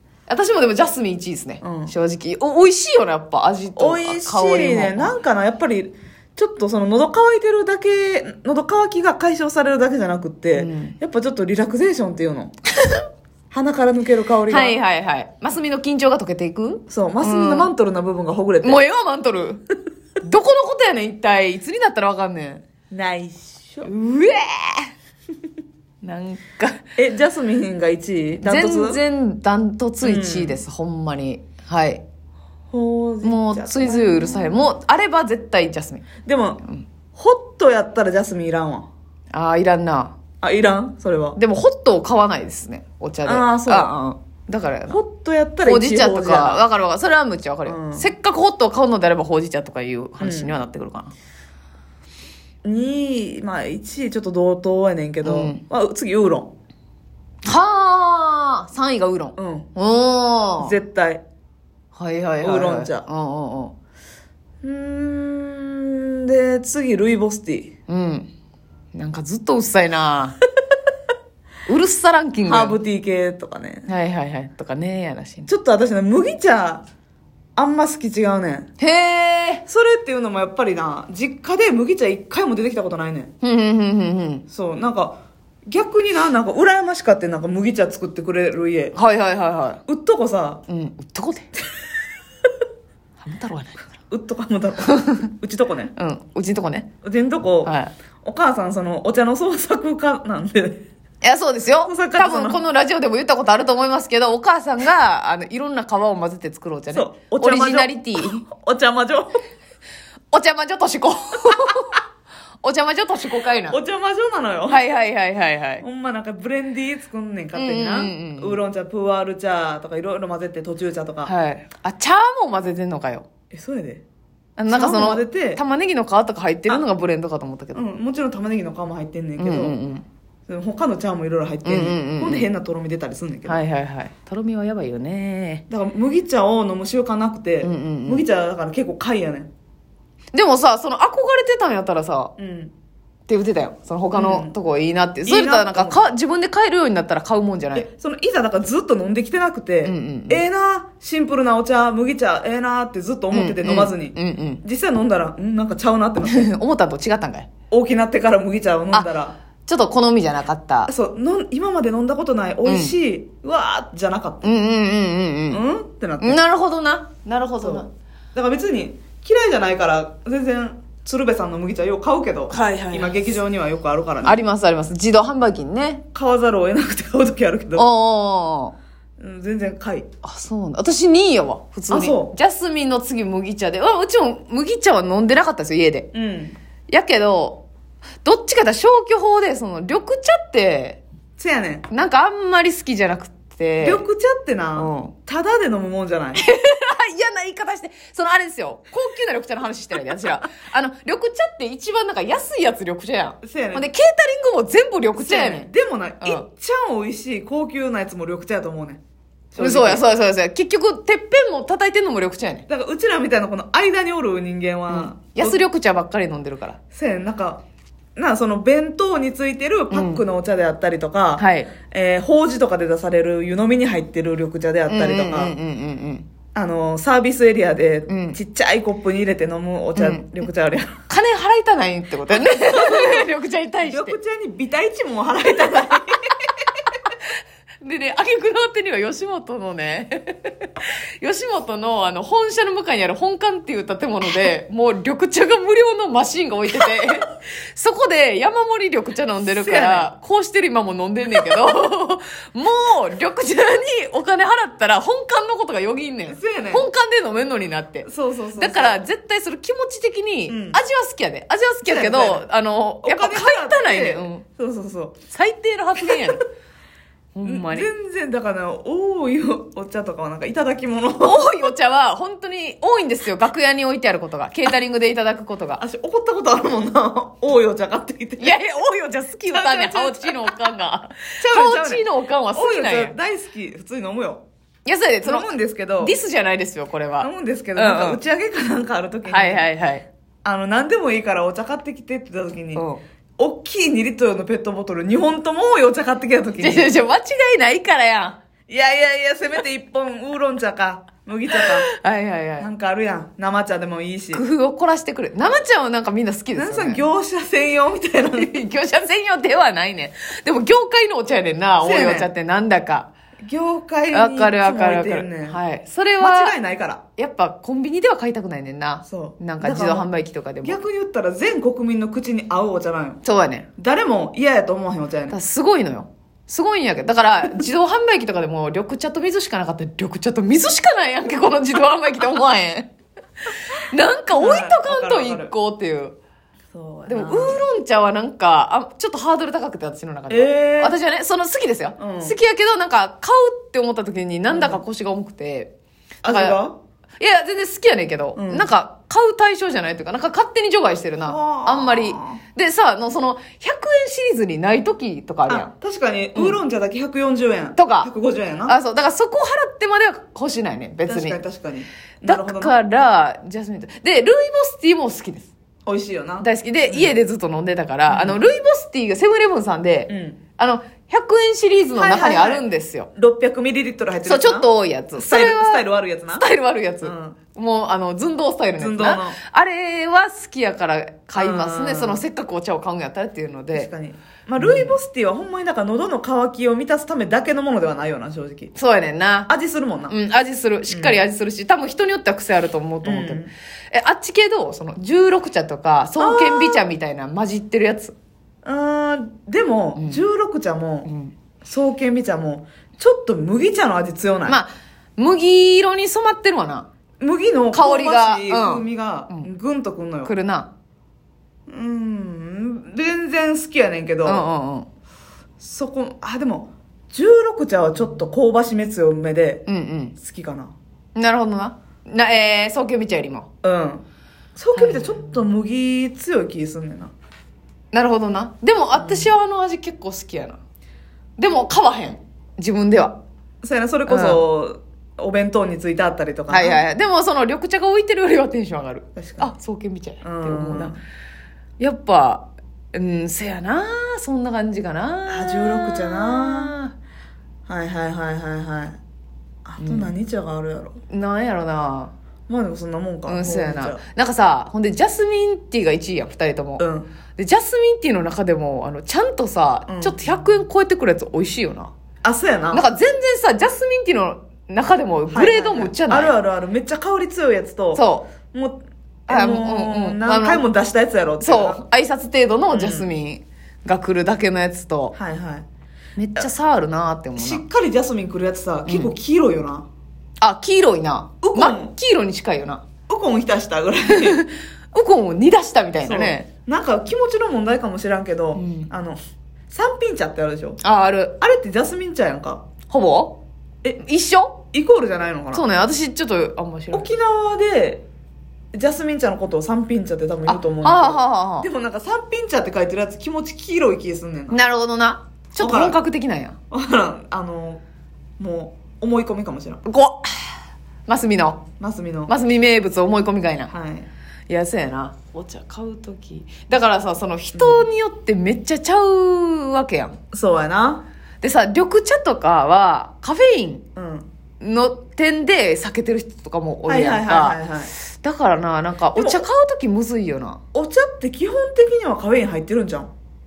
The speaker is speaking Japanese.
私もでもジャスミン1位ですね、うん正直お美味しいよねやっぱ味と香りも美味しいね。なんかな、やっぱり、ちょっとその喉乾いてるだけ、喉乾きが解消されるだけじゃなくって、うんやっぱちょっとリラクゼーションっていうの。鼻から抜ける香りが。はいはいはいマスミの緊張が解けていくそう、マスミのマントルな部分がほぐれて。もうええわマント ルどこのことやねん一体いつになったらわかんねんないっしょ。うえーなんか、え、ジャスミンが1位ダントツ全然ダントツ1位です、ほんまに。はい。ほうじ茶もう、ついついうるさい。もう、あれば絶対ジャスミン。でも、ホットやったらジャスミンいらんわああ、いらんな。あいらんそれはでも、ホットを買わないですね、お茶で。あーそううんだからやな。ホットやったらほうじ茶一と応か、わかるわかる。それはむっちゃわかるよ、うんせっかくホットを買うのであれば、ほうじ茶とかいう話にはなってくるかな。 2位まあ1位ちょっと同等やねんけど、うんまあ、次ウーロはあ !3 位がウーロン。ンうんおー絶対はいはいはいはい。ウーロン茶ううーんで次ルイボスティんうんうん。うん。なんかずっとうっさいな うるっさランキンーグ。ハーブティー系とかねはいはいはい。とかねやらしい。ちょっと私ね麦茶あんま好き違うねんへえ。それっていうのもやっぱりな実家で麦茶一回も出てきたことないねんふんふんふんふんふん。そうなんか逆にななんか羨ましかってんなんか麦茶作ってくれる家はいはいはいはうっとこさい。うん。うっとこで。 ハム太郎はないかうっとかも だろうちとこねら。うん。うちんとこね。うちんとこ、はい。お母さんそのお茶の創作家なんでいや、そうですよ。多まさかその分このラジオでも言ったことあると思いますけど、お母さん が、あの、いろんな皮を混ぜて作ろうじゃねそう。おオ茶魔リ女ジナリテ ィ。お茶魔女お茶魔女としこ。 お茶魔女としこかいな。お茶魔女なのよ、はいはいはいはいはい。ほんまなんかブレンディー作んねん勝手にな、うんうんうんうんウーロン茶プーアール茶とかいろいろ混ぜて途中茶とか、はい。あ、茶も混ぜてんのかよ。えそうやであのなんかそ茶もの混ぜて、玉ねぎの皮とか入ってるのがブレンドかと思ったけど。ううんんもちろん玉ねぎの皮も入ってんねんうけんうど、ん。その他の茶もいろいろ入ってんねん,、うんうんうんうんほんで変なとろみ出たりすんねんけど、はいはいはいとろみはやばいよねだから麦茶を飲む習慣なくて、うんうんうん麦茶だから結構貝やねんでもさその憧れてたんやったらさっうんて言ってたよその他うのんとこいいなって、いいそなれだったらなんかと思か自分で買えるようになったら買うもんじゃないでそのいざだからずっと飲んできてなくて、うんうんうんええなシンプルなお茶麦茶ええなってずっと思ってて飲まずに、うんうん、 実際飲んだらんなんかちゃうなってなってうんうん思ったんと違ったんかい大きなってから麦茶を飲んだらちょっと好みじゃなかった。そうのん今まで飲んだことない美味しい、うわーじゃなかったうんうんうんうんうん。うんってなってなるほどな。なるほそどうな。だから別に嫌いじゃないから全然鶴瓶さんの麦茶よう買うけど、はいはいはい今劇場にはよくあるからあねりますあります。自動販売機にね。買わざるを得なくて買う時あるけおーど、おーおー。うん、全然買いあ、そうなんだ。私2位やわ、普通に。あそうジャスミンの次麦茶で。うわ、うちも麦茶は飲んでなかったんですよ、家で。うんやけど、どっちかだ消去法で、その、緑茶って、せやねんなんかあんまり好きじゃなくて。緑茶ってな、うんただで飲むもんじ ゃないあ嫌な言い方して、そのあれですよ、高級な緑茶の話してないで、私 ら。あの、緑茶って一番なんか安いやつ緑茶やん。そうやねんほんで、ケータリングも全部緑茶やねん。 でもな、いっんちゃん美味しい高級なやつも緑茶やと思うねんそうや、そうや、うそうや、そうや。結局、てっぺんも叩いてんのも緑茶やねん。だからうちらみたいなこの間におる人間は、安緑茶ばっかり飲んでるから。せやねんなんかなあその弁当についてるパックのお茶であったりとか、はい。えー、ほうじとかで出される湯飲みに入ってる緑茶であったりとか、うんうんうんうんうん。あの、サービスエリアでうん、ちっちゃいコップに入れて飲むお茶、うん緑茶あ るやん。金払いたないってことや ね。緑茶に対して。緑茶にビタ一文払え たら、でね、挙句の果てには吉本のね、 吉本のあの本社の向かいにある本館っていう建物で、もう緑茶が無料のマシンが置いてて、 そこで山盛り緑茶飲んでるかせやら、こうしてる今も飲んでんねんけ ど、もう緑茶にお金払ったら本館のことがよぎんねん。せやねん本館で飲めんのになって。そうそうそうそう。だから、絶対それ気持ち的に、うん味は好きやで。味は好きやけどそうやね、あの、やっぱ買いたないねん。うんそうそうそう。最低の発言やねん。ほんまに。全然、だから、多いお茶とかはなんか、いただき物。 多いお茶は本当に多いんですよ。楽屋に置いてあることが。ケータリングでいただくことが。私、怒ったことあるもんな。 多いお茶買ってきて。いやいや、多いお茶好きよ、単に。ちゃハうねんオチーのおかんが。ちゃうねんハオチーのおかんは好多いきおなんや。茶い大好き。普通に飲むよ。や、そうやで、そ飲の、むんですけど、ディスじゃないですよ、これ飲は。むんですけど、うんうんなんか、打ち上げかなんかあるときに、はいはいはい。あの、何でもいいからお茶買ってきてって言ったときに、うん大きい2リットルのペットボトル2本とも多いお茶買ってきたときじゃに、じゃじゃ間違 いないからやいやいやいや、せめて1本、ウーロン茶か、麦茶 か、ん。はいはいなはい。んかあるやん。生茶でもいいし。工夫を凝らしてくる。生茶はなんかみんな好きでなんすよ、 さ、ね。業者専用みたいな。 業者専用ではないねん。でも業界のお茶やねんな、そ多うやねいおん茶ってなんだか。業界にいつわもかるわかる置いわかてるねる。ん。はい。それは。間違いないから。やっぱコンビニでは買いたくないねんな。そうなんか自動販売機とかでも。逆に言ったら全国民の口に合うお茶なんよ。そうやねん。誰も嫌やと思わへんお茶やだねかん。らすごいのよ。すごいんやけど。だから、 自動販売機とかでも緑茶と水しかなかったら緑茶と水しかないやんけ、この自動販売機って思わへ ん。なんか置いとかんと一個っていう。そうでも、ウーロン茶はなんか、あ、ちょっとハードル高くて私の中で。えー私はね、その好きですよ。うん好きやけど、なんか買うって思った時になんだか腰が重くて。だ味からがいや、全然好きやねんけど、うんなんか、買う対象じゃないというか、なんか勝手に除外してるな。あーあんまり。で、さ、あの、その、100円シリーズにない時とかあるやあん。、確かに、ウーロン茶だけ140円。とか150円やな。あそう。だからそこ払ってまでは欲しないねん、別確にか。に確かに。なだるほどな。から、ジャスミンと。で、ルイボスティーも好きです。美味しいよな。大好き。で、家でずっと飲んでたから、あの、ルイボスティーがセブンイレブンさんで、うんあの、100円シリーズの中にあるんですよ。 600ミリリットル入ってそう、るやつちなょっと多いやつ。スタイル、それはスタイル悪いやつなス。タイル悪いやつ。うんもう、あの、寸胴スタイルのやつ寸胴なの。あれは好きやから買いますね。うんその、せっかくお茶を買うんやったらっていうの確で。かに。まあ、ルイボスティーはほんまになんか喉の渇きを満たすためだけのものではないよな、正直。そうやねんな。味するもんな。うん、味する。しっかり味するし、多分人によっては癖あると思うと思うけど。うんえ、あっち系どうその、16茶とか、双剣美茶みたいな混じってるやつ。うーん、でも、ん16茶うも、ん。双剣美茶も、ちょっと麦茶の味強ない。まあ、麦色に染まってるわな。麦の香りが香ばしいうん風味がう、んぐんとくんのよ。くるな。うーん、全然好きやねんけうんうど、んうん。そこ、あ、でも、16茶はちょっと香ばしめ強めで、うん好きかな。うん。なるほどな。な、えー、双剣美茶よりも。うん。双剣美茶ちょっと麦強い気すんねんな。なるほどな。でも、私はあの味結構好きやな。でも、買わへん。自分では。そうやな、それこそ、お弁当についてあったりとかな。はいはいはい。でも、その緑茶が置いてるよりはテンション上がる。確かにあ、双剣みたいってうん思うな。やっぱ、うん、せやなそんな感じかなあ16茶なはいはいはいはいはい。あと何茶があるやろ、なんやろなまあでもそんなもんか。うん、そうやじなゃ。なんかさ、ほんで、ジャスミンティーが1位やん、2人ともあ。うん。で、ジャスミンティーの中でも、あの、ちゃんとさ、うんちょっと100円超えてくるやつ美味しいよな。あ、そうやな。なんか全然さ、ジャスミンティーの中でもグレードむっちゃない。あるあるある。めっちゃ香り強いやつと、そもう、ああのうんうん何回も出したやつやろっう。ていなそう。挨拶程度のジャスミンが来るだけのやつと、はいはめっちゃ差あるなーって思うい。しっな。かりジャスミン来るやつさ、結構黄色いよな。あ、黄色いな。ウコン真っ黄色に近いよな。ウコン浸したぐ らい。ウコンを煮出したみたいなね。そうなんか気持ちの問題かもしらんけど、うんあの、三品茶ってあるでしょあ、ある。あれってジャスミン茶やんか。ほぼえ一緒イコールじゃないのかなそうね。私、ちょっと、あんま知らない。沖縄で、ジャスミン茶のことを三品茶って多分言うと思うんだけどああ、はあ、はあで。もなんか三品茶って書いてるやつ気持ち黄色い気すんねんな。なるほどな。ちょっと本格的なんや。わからん。あの、もう、思い込みかもしらん。こマスミの。マスミの。マスミ名物思い込みかいな。はい。いや、そうやな。お茶買うとき。だからさ、その人によってめっちゃちゃうわけやん。そうやな。でさ、緑茶とかはカフェインうん。の点で避けてる人とかもおはるいはいやはいんはいか。はい。だからな、なんかでおも茶買うときむずいよな。お茶って基本的にはカフェイン入ってるんじゃん。